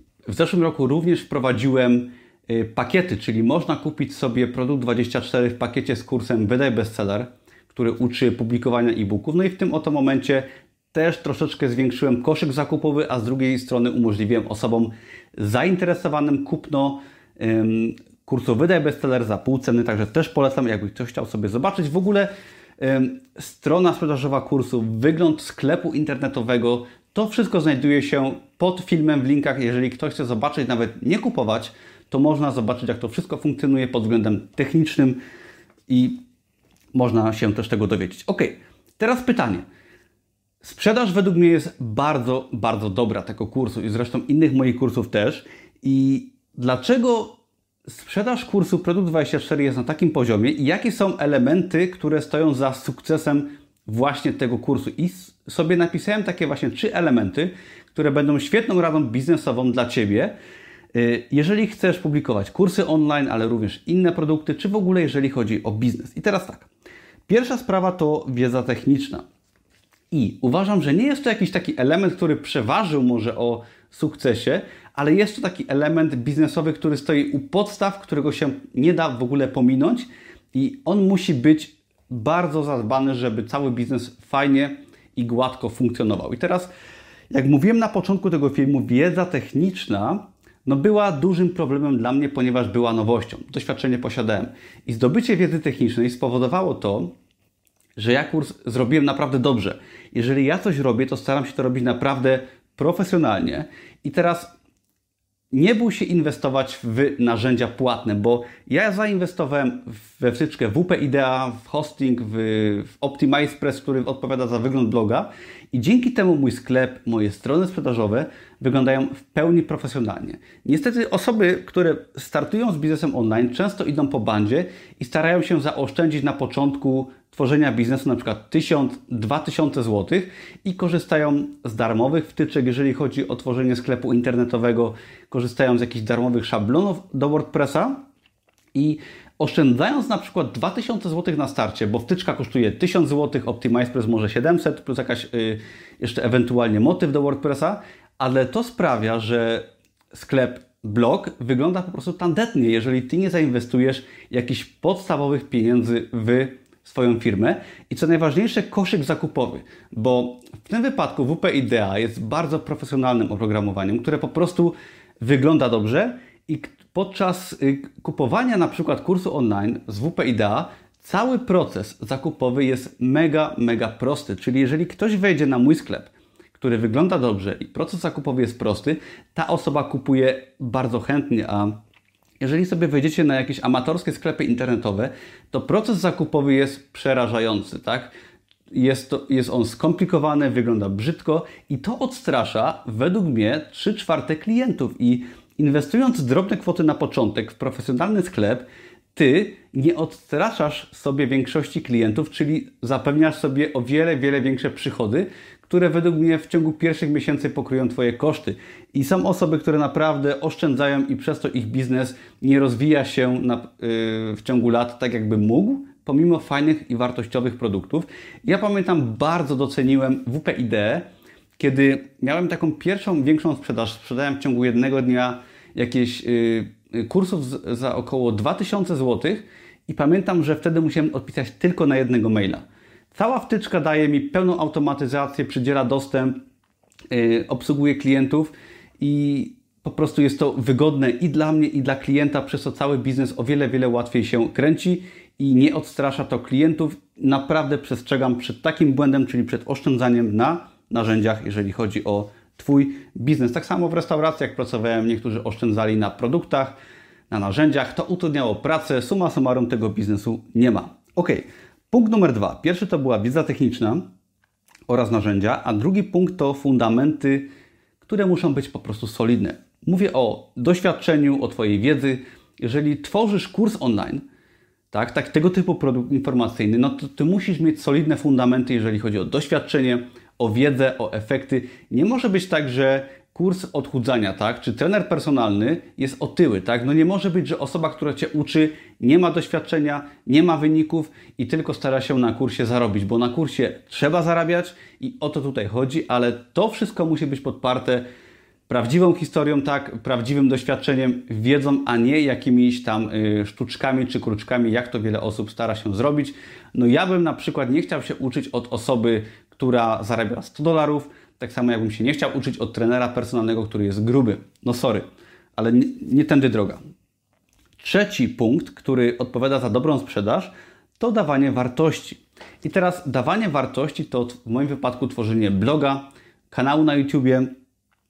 W zeszłym roku również wprowadziłem y, pakiety, czyli można kupić sobie produkt 24 w pakiecie z kursem Wydaj Bestseller, który uczy publikowania e-booków. No i w tym oto momencie też troszeczkę zwiększyłem koszyk zakupowy, a z drugiej strony umożliwiłem osobom zainteresowanym kupno kursu Wydaj Bestseller za pół ceny, także też polecam, jakby ktoś chciał sobie zobaczyć. W ogóle strona sprzedażowa kursu, wygląd sklepu internetowego, to wszystko znajduje się pod filmem w linkach. Jeżeli ktoś chce zobaczyć, nawet nie kupować, to można zobaczyć, jak to wszystko funkcjonuje pod względem technicznym i można się też tego dowiedzieć. Ok, teraz pytanie. Sprzedaż według mnie jest bardzo, bardzo dobra tego kursu i zresztą innych moich kursów też. I dlaczego sprzedaż kursu Produkt 24 jest na takim poziomie i jakie są elementy, które stoją za sukcesem właśnie tego kursu. I sobie napisałem takie właśnie trzy elementy, które będą świetną radą biznesową dla Ciebie, y, jeżeli chcesz publikować kursy online, ale również inne produkty, czy w ogóle jeżeli chodzi o biznes. I teraz tak. Pierwsza sprawa to wiedza techniczna. I uważam, że nie jest to jakiś taki element, który przeważył może o sukcesie, ale jest to taki element biznesowy, który stoi u podstaw, którego się nie da w ogóle pominąć i on musi być bardzo zadbany, żeby cały biznes fajnie i gładko funkcjonował. I teraz, jak mówiłem na początku tego filmu, wiedza techniczna no była dużym problemem dla mnie, ponieważ była nowością. Doświadczenie posiadałem. I zdobycie wiedzy technicznej spowodowało to, że ja kurs zrobiłem naprawdę dobrze. Jeżeli ja coś robię, to staram się to robić naprawdę profesjonalnie. I teraz nie bój się inwestować w narzędzia płatne, bo ja zainwestowałem we wtyczkę WP Idea, w hosting, w, w OptimizePress, który odpowiada za wygląd bloga i dzięki temu mój sklep, moje strony sprzedażowe wyglądają w pełni profesjonalnie. Niestety osoby, które startują z biznesem online często idą po bandzie i starają się zaoszczędzić na początku tworzenia biznesu na przykład 1000, 2000 zł i korzystają z darmowych wtyczek, jeżeli chodzi o tworzenie sklepu internetowego, korzystają z jakichś darmowych szablonów do WordPressa i oszczędzając na przykład 2000 zł na starcie, bo wtyczka kosztuje 1000 zł, OptimizePress może 700 plus jakaś y, jeszcze ewentualnie motyw do WordPressa, ale to sprawia, że sklep blog wygląda po prostu tandetnie, jeżeli Ty nie zainwestujesz jakichś podstawowych pieniędzy w swoją firmę. I co najważniejsze koszyk zakupowy, bo w tym wypadku WP Idea jest bardzo profesjonalnym oprogramowaniem, które po prostu wygląda dobrze i podczas y, kupowania na przykład kursu online z WP Idea cały proces zakupowy jest mega, mega prosty. Czyli jeżeli ktoś wejdzie na mój sklep, który wygląda dobrze i proces zakupowy jest prosty, ta osoba kupuje bardzo chętnie, a jeżeli sobie wejdziecie na jakieś amatorskie sklepy internetowe, to proces zakupowy jest przerażający, tak? Jest, to, jest on skomplikowany, wygląda brzydko i to odstrasza według mnie 3 czwarte klientów i inwestując drobne kwoty na początek w profesjonalny sklep, ty nie odstraszasz sobie większości klientów, czyli zapewniasz sobie o wiele, wiele większe przychody, które według mnie w ciągu pierwszych miesięcy pokryją Twoje koszty. I są osoby, które naprawdę oszczędzają i przez to ich biznes nie rozwija się na, yy, w ciągu lat tak, jakby mógł, pomimo fajnych i wartościowych produktów. Ja pamiętam, bardzo doceniłem WP kiedy miałem taką pierwszą, większą sprzedaż. Sprzedałem w ciągu jednego dnia jakieś yy, kursów z, za około 2000 zł i pamiętam, że wtedy musiałem odpisać tylko na jednego maila. Cała wtyczka daje mi pełną automatyzację, przydziela dostęp, yy, obsługuje klientów i po prostu jest to wygodne i dla mnie, i dla klienta, przez co cały biznes o wiele, wiele łatwiej się kręci i nie odstrasza to klientów. Naprawdę przestrzegam przed takim błędem, czyli przed oszczędzaniem na narzędziach, jeżeli chodzi o Twój biznes. Tak samo w restauracji, jak pracowałem, niektórzy oszczędzali na produktach, na narzędziach, to utrudniało pracę. Suma summarum tego biznesu nie ma. Ok, punkt numer dwa. Pierwszy to była wiedza techniczna oraz narzędzia, a drugi punkt to fundamenty, które muszą być po prostu solidne. Mówię o doświadczeniu, o Twojej wiedzy. Jeżeli tworzysz kurs online, tak, tak tego typu produkt informacyjny, no to Ty musisz mieć solidne fundamenty, jeżeli chodzi o doświadczenie, o wiedzę, o efekty. Nie może być tak, że kurs odchudzania, tak, czy trener personalny jest otyły, tak? No nie może być, że osoba, która Cię uczy, nie ma doświadczenia, nie ma wyników i tylko stara się na kursie zarobić, bo na kursie trzeba zarabiać i o to tutaj chodzi, ale to wszystko musi być podparte prawdziwą historią, tak, prawdziwym doświadczeniem, wiedzą, a nie jakimiś tam y, sztuczkami czy kruczkami, jak to wiele osób stara się zrobić. No ja bym na przykład nie chciał się uczyć od osoby, która zarabia 100 dolarów, tak samo jakbym się nie chciał uczyć od trenera personalnego, który jest gruby. No sorry, ale nie, nie tędy droga. Trzeci punkt, który odpowiada za dobrą sprzedaż, to dawanie wartości. I teraz dawanie wartości to w moim wypadku tworzenie bloga, kanału na YouTubie